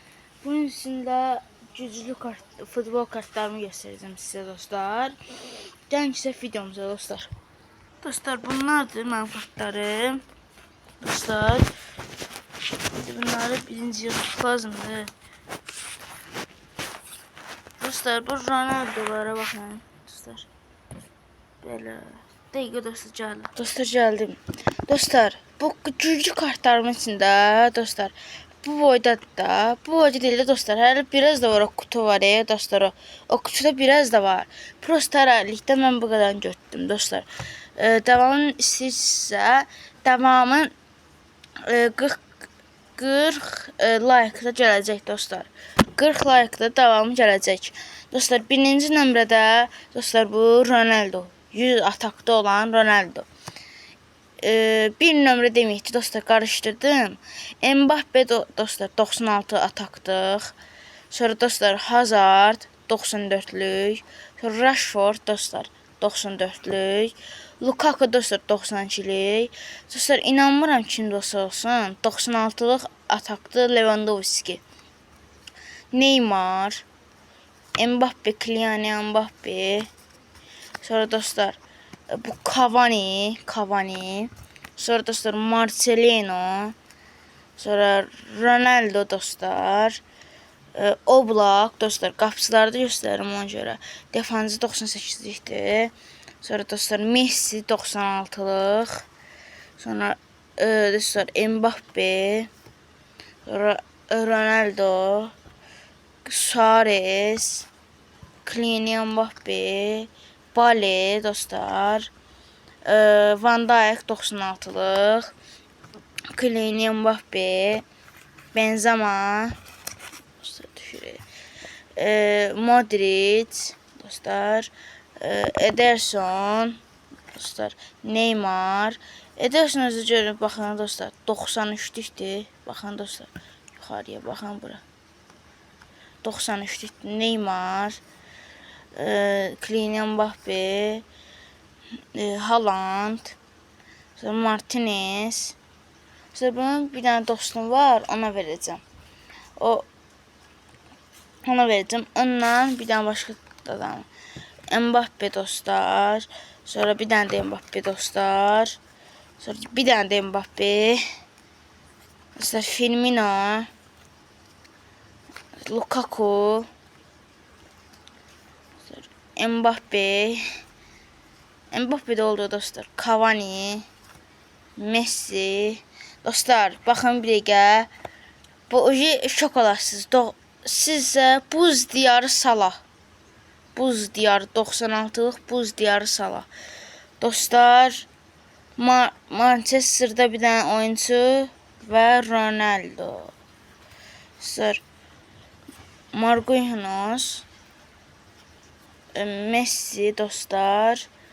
Bunun üstünde güclü kart, futbol kartlarımı göstereceğim size dostlar. Gelin size videomuza dostlar. Dostlar bunlardır benim kartlarım. Dostlar. Şimdi bunları birinci yıl lazımdır. Dostlar bu Ronaldo'lara bakın. Dostlar. Böyle. Dəqiqə dostlar gəldim. Dostlar gəldim. Dostlar, bu güclü kartlarımın içində dostlar. Bu boyda da, bu boyda değil de dostlar. Hələ biraz da var o kutu var ya dostlar o. O kutuda biraz da var. Prosta hərəlikdə mən bu qədər götürdüm dostlar. E, devamını istəyirsə, devamın e, 40 40 e, like-da gələcək dostlar. 40 like-da davamı gələcək. Dostlar, birinci nömrədə dostlar bu Ronaldo. 100 atakda olan Ronaldo. Ee, bir nömrə deməkdir dostlar qarışdırdım. Mbappe do dostlar 96 ataktıq. Sonra dostlar Hazard 94-lük. Sonra Rashford dostlar 94-lük. Lukaku dostlar 92-lik. Dostlar inanmıram kim də olsa olsun 96-lıq atakdı Lewandowski. Neymar, Mbappe, Kylian Mbappe. Sonra dostlar e, bu Cavani, Cavani. Sonra dostlar Marcelino. Sonra Ronaldo dostlar. E, Oblak dostlar qapıçılarda göstərirəm ona görə. Defansı 98-likdir. Sonra dostlar Messi 96-lıq. Sonra e, dostlar Mbappe. Sonra Ronaldo. Suarez. Kylian Mbappe. Bale dostlar. E, Van Dijk 96-lıq. Kylian Mbappe. Benzema. E, Modric dostlar. E, Ederson dostlar. Neymar. Ederson özü görün baxın dostlar. 93-lükdür. Baxın dostlar. Yuxarıya baxın bura. 93-lükdür. Neymar e, Kylian Mbappe, e, Haaland, sonra Martinez. Sonra bunun bir tane dostum var, ona verəcəm. O ona verəcəm. Ondan bir tane başqa adam. Mbappe dostlar. Sonra bir tane de Mbappe dostlar. Sonra bir tane de Mbappe. Dostlar Firmino. Lukaku. Mbappe. Mbappe de oldu dostlar. Cavani. Messi. Dostlar bakın bir dəqiqə. Bu oje şok olarsınız. Do sizə buz diyarı Salah. Buz diyarı 96'lıq buz diyarı Salah. Dostlar Ma Manchester'da bir tane oyuncu ve Ronaldo. Dostlar Marquinhos. Messi dostlar.